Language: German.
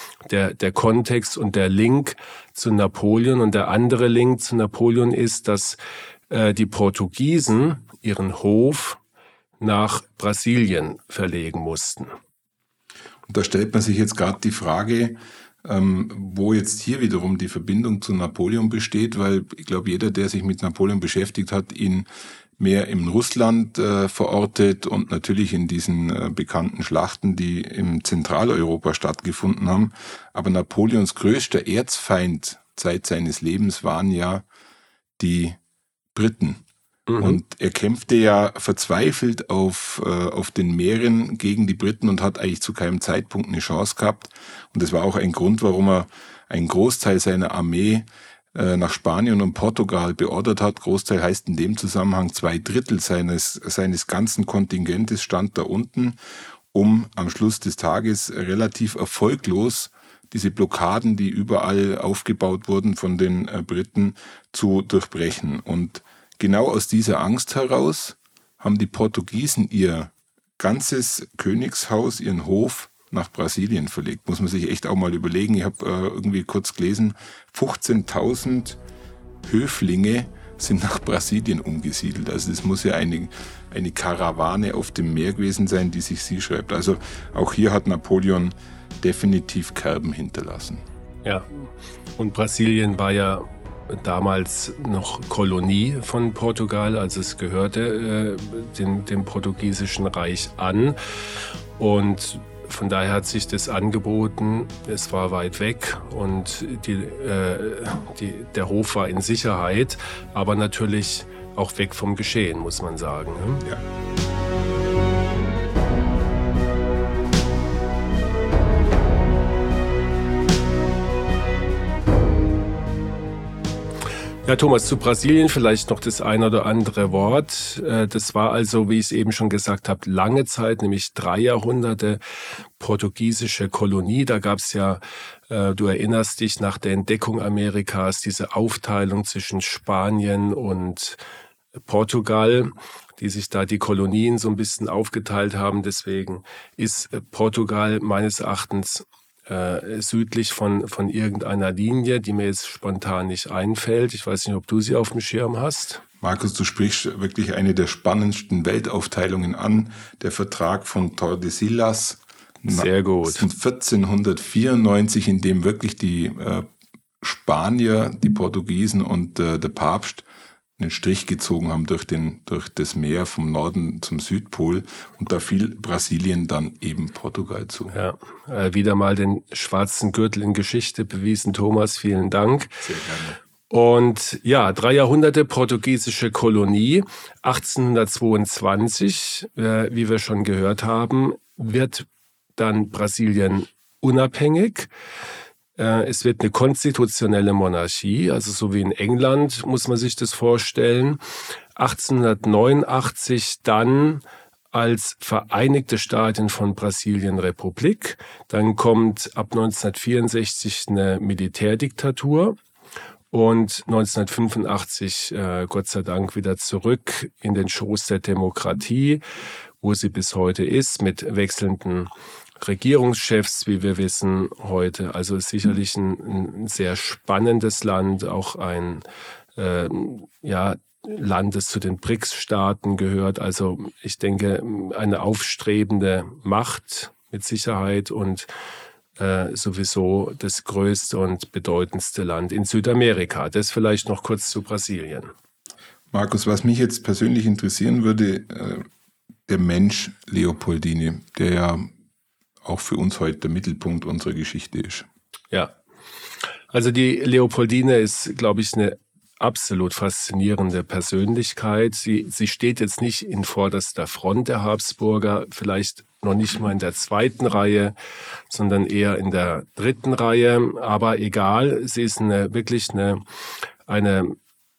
der, der Kontext und der Link zu Napoleon. Und der andere Link zu Napoleon ist, dass äh, die Portugiesen ihren Hof nach Brasilien verlegen mussten. Und da stellt man sich jetzt gerade die Frage, ähm, wo jetzt hier wiederum die Verbindung zu Napoleon besteht, weil ich glaube, jeder, der sich mit Napoleon beschäftigt hat, ihn mehr im Russland äh, verortet und natürlich in diesen äh, bekannten Schlachten, die im Zentraleuropa stattgefunden haben. Aber Napoleons größter Erzfeind Zeit seines Lebens waren ja die Briten. Mhm. Und er kämpfte ja verzweifelt auf, äh, auf den Meeren gegen die Briten und hat eigentlich zu keinem Zeitpunkt eine Chance gehabt. Und das war auch ein Grund, warum er einen Großteil seiner Armee nach Spanien und Portugal beordert hat. Großteil heißt in dem Zusammenhang zwei Drittel seines, seines ganzen Kontingentes stand da unten, um am Schluss des Tages relativ erfolglos diese Blockaden, die überall aufgebaut wurden von den äh, Briten, zu durchbrechen. Und Genau aus dieser Angst heraus haben die Portugiesen ihr ganzes Königshaus, ihren Hof nach Brasilien verlegt. Muss man sich echt auch mal überlegen. Ich habe äh, irgendwie kurz gelesen, 15.000 Höflinge sind nach Brasilien umgesiedelt. Also das muss ja eine, eine Karawane auf dem Meer gewesen sein, die sich sie schreibt. Also auch hier hat Napoleon definitiv Kerben hinterlassen. Ja, und Brasilien war ja damals noch Kolonie von Portugal, also es gehörte äh, dem, dem portugiesischen Reich an. Und von daher hat sich das angeboten. Es war weit weg und die, äh, die, der Hof war in Sicherheit, aber natürlich auch weg vom Geschehen, muss man sagen. Ne? Ja. Ja, Thomas, zu Brasilien vielleicht noch das ein oder andere Wort. Äh, das war also, wie ich es eben schon gesagt habe, lange Zeit, nämlich drei Jahrhunderte portugiesische Kolonie. Da gab es ja, äh, du erinnerst dich, nach der Entdeckung Amerikas diese Aufteilung zwischen Spanien und Portugal, die sich da die Kolonien so ein bisschen aufgeteilt haben. Deswegen ist Portugal meines Erachtens äh, südlich von, von irgendeiner Linie, die mir jetzt spontan nicht einfällt. Ich weiß nicht, ob du sie auf dem Schirm hast. Markus, du sprichst wirklich eine der spannendsten Weltaufteilungen an. Der Vertrag von Tordesillas. Sehr gut. 1494, in dem wirklich die äh, Spanier, die Portugiesen und äh, der Papst einen Strich gezogen haben durch, den, durch das Meer vom Norden zum Südpol und da fiel Brasilien dann eben Portugal zu. Ja, äh, wieder mal den schwarzen Gürtel in Geschichte bewiesen, Thomas, vielen Dank. Sehr gerne. Und ja, drei Jahrhunderte portugiesische Kolonie. 1822, äh, wie wir schon gehört haben, wird dann Brasilien unabhängig. Äh, es wird eine konstitutionelle Monarchie, also so wie in England muss man sich das vorstellen. 1889 dann als Vereinigte Staaten von Brasilien Republik. Dann kommt ab 1964 eine Militärdiktatur und 1985 äh, Gott sei Dank wieder zurück in den Schoß der Demokratie, wo sie bis heute ist, mit wechselnden Regierungschefs, wie wir wissen, heute. Also ist sicherlich ein, ein sehr spannendes Land, auch ein äh, ja, Land, das zu den BRICS-Staaten gehört. Also ich denke, eine aufstrebende Macht mit Sicherheit und äh, sowieso das größte und bedeutendste Land in Südamerika. Das vielleicht noch kurz zu Brasilien. Markus, was mich jetzt persönlich interessieren würde, äh, der Mensch Leopoldini, der ja auch für uns heute der Mittelpunkt unserer Geschichte ist. Ja. Also die Leopoldine ist, glaube ich, eine absolut faszinierende Persönlichkeit. Sie, sie steht jetzt nicht in vorderster Front der Habsburger, vielleicht noch nicht mal in der zweiten Reihe, sondern eher in der dritten Reihe. Aber egal, sie ist eine, wirklich eine, eine